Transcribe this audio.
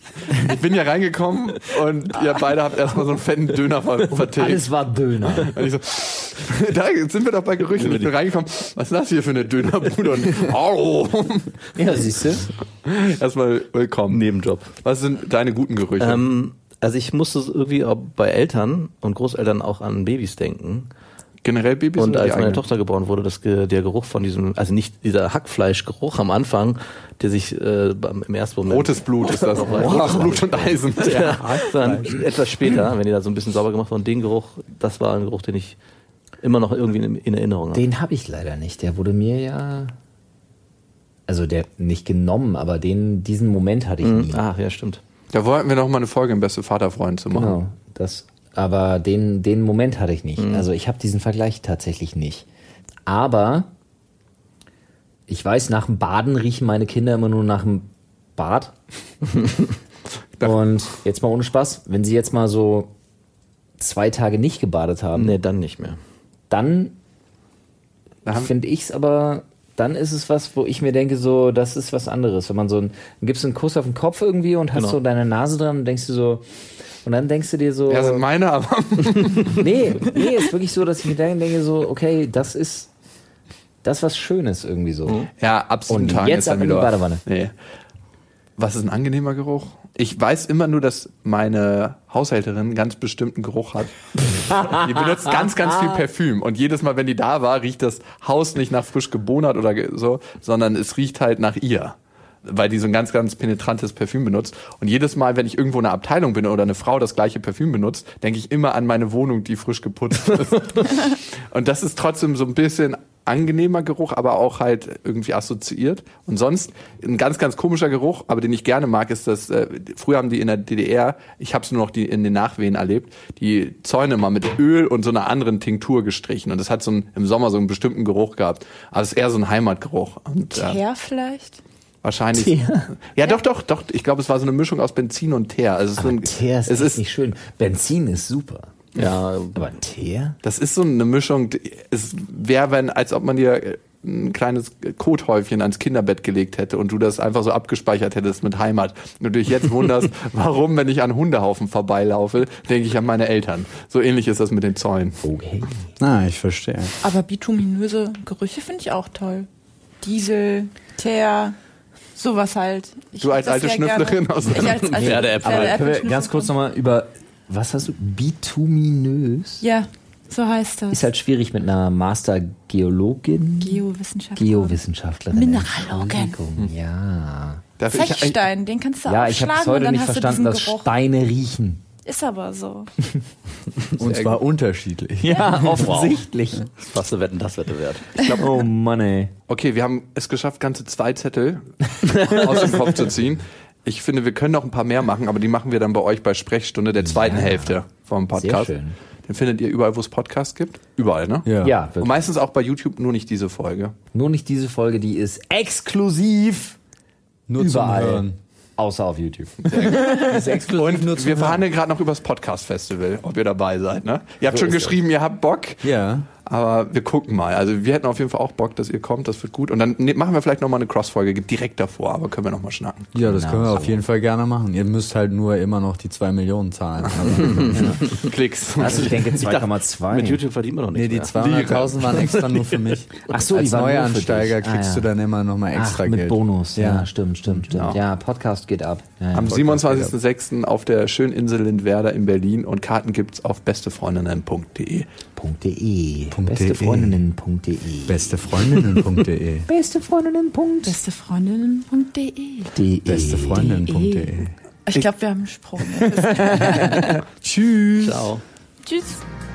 Ich bin hier reingekommen und ihr beide habt erstmal so einen fetten Döner ver vertilgt. Alles war Döner. Und ich so, da sind wir doch bei Gerüchen. Ich bin reingekommen, was ist das hier für eine Dönerbude? Und, au. ja, siehst du? Erstmal willkommen. Nebenjob. Was sind deine guten Gerüche? Ähm, also ich musste so irgendwie auch bei Eltern und Großeltern auch an Babys denken. Generell Babys Und als meine eigenen? Tochter geboren wurde, das, der Geruch von diesem, also nicht dieser Hackfleischgeruch am Anfang, der sich äh, im ersten Moment Rotes Blut ist das. Rotes Blut und Eisen. ja, etwas später, wenn die da so ein bisschen sauber gemacht wurden, den Geruch, das war ein Geruch, den ich immer noch irgendwie in, in Erinnerung habe. Den habe ich leider nicht. Der wurde mir ja. Also der nicht genommen, aber den, diesen Moment hatte ich nie. Ach ja, stimmt. Da wollten wir noch mal eine Folge im Beste Vaterfreund zu machen. Genau. Das, aber den, den Moment hatte ich nicht. Mhm. Also ich habe diesen Vergleich tatsächlich nicht. Aber ich weiß, nach dem Baden riechen meine Kinder immer nur nach dem Bad. Und jetzt mal ohne Spaß, wenn sie jetzt mal so zwei Tage nicht gebadet haben, Nee, dann nicht mehr. dann Da finde ich es aber, dann ist es was, wo ich mir denke, so, das ist was anderes. Wenn man so ein, dann gibst du einen Kuss auf den Kopf irgendwie und hast Genau. so deine Nase dran und denkst du so, und dann denkst du dir so, ja, sind meine, aber nee, nee, ist wirklich so, dass ich mir dann denke so, okay, das ist, das was Schönes irgendwie so. ja, ab sieben Und jetzt ab in die. Badewanne. Nee. Was ist ein angenehmer Geruch? Ich weiß immer nur, dass meine Haushälterin einen ganz bestimmten Geruch hat. Die benutzt ganz, ganz viel Parfüm. Und jedes Mal, wenn die da war, riecht das Haus nicht nach frisch gebonert oder so, sondern es riecht halt nach ihr. Weil die so ein ganz, ganz penetrantes Parfüm benutzt. Und jedes Mal, wenn ich irgendwo in einer Abteilung bin oder eine Frau das gleiche Parfüm benutzt, denke ich immer an meine Wohnung, die frisch geputzt ist. Und das ist trotzdem so ein bisschen angenehmer Geruch, aber auch halt irgendwie assoziiert. Und sonst ein ganz, ganz komischer Geruch, aber den ich gerne mag, ist, dass äh, früher haben die in der DDR, ich habe es nur noch die, in den Nachwehen erlebt, die Zäune mal mit Öl und so einer anderen Tinktur gestrichen. Und das hat so ein, im Sommer so einen bestimmten Geruch gehabt. Aber es ist eher so ein Heimatgeruch. Und, äh, Teer vielleicht? wahrscheinlich. Teer? Ja, doch, doch, doch. Ich glaube, es war so eine Mischung aus Benzin und Teer. Also es ist ein, Teer ist, es ist nicht schön. Benzin ist super. Ja, Aber Teer? Das ist so eine Mischung. Es wäre, wenn, als ob man dir ein kleines Kothäufchen ans Kinderbett gelegt hätte und du das einfach so abgespeichert hättest mit Heimat. Und du dich jetzt wunderst, warum, wenn ich an Hundehaufen vorbeilaufe, denke ich an meine Eltern. So ähnlich ist das mit den Zäunen. Okay. Na, ich verstehe. Aber bituminöse Gerüche finde ich auch toll. Diesel, Teer, sowas halt. Ich Du als alte Schnüfflerin aus alte Pferdeäpfel. Aber können wir Pferdeäpfelschnüfflerin. ganz kurz nochmal über, was hast du? Bituminös? Ja, so heißt das. Ist halt schwierig mit einer Master-Geologin. Geowissenschaftler. Geowissenschaftlerin. Mineralogin. Entschuldigung, Ja. Darf ich- Zechstein, den kannst du Ja, ich habe und heute dann nicht hast verstanden, du dass Geruch. Steine riechen. Ist aber so. Und zwar unterschiedlich. Ja, offensichtlich. fast eine Wetten, das Wette wert. oh Mann, ey. Okay, wir haben es geschafft, ganze zwei Zettel aus dem Kopf zu ziehen. Ich finde, wir können noch ein paar mehr machen, aber die machen wir dann bei euch bei Sprechstunde der zweiten Hälfte vom Podcast. Sehr schön. Den findet ihr überall, wo es Podcasts gibt. Überall, ne? Ja. Ja, Und meistens auch bei YouTube, nur nicht diese Folge. nur nicht diese Folge, die ist exklusiv Nur zum überall. Hören. Außer auf YouTube. Und wir verhandeln gerade noch über das Podcast-Festival, ob ihr dabei seid. Ne? Ihr habt So schon ist geschrieben, ihr habt Bock, Ja. Aber wir gucken mal. Also wir hätten auf jeden Fall auch Bock, dass ihr kommt, das wird gut. Und dann ne, machen wir vielleicht nochmal eine Cross-Folge direkt davor, aber können wir nochmal schnacken. Ja, das Genau. können wir auf jeden Fall gerne machen. Ihr müsst halt nur immer noch die zwei Millionen zahlen. Klicks. Also ich denke 2,2. Mit YouTube verdient man doch nee, nichts die mehr. 200.000 waren extra nur für mich. Ach so, die Als für Neuansteiger dich. Ah, kriegst ja. du dann immer nochmal extra Ach, mit Geld. Bonus. Ja, Ja. stimmt, stimmt, stimmt. Ja, Podcast geht ab. Ja, ja. Am 27.06. auf der schönen Insel Lindwerder in Berlin und Karten gibt's auf bestefreundinnen.de. .de. Punkt Bestefreundinnen.de. Bestefreundinnen.de. Bestefreundinnen.de. Bestefreundinnen.de. Bestefreundinnen.de. Ich glaube, wir haben einen Sprung. Tschüss. Ciao. Tschüss.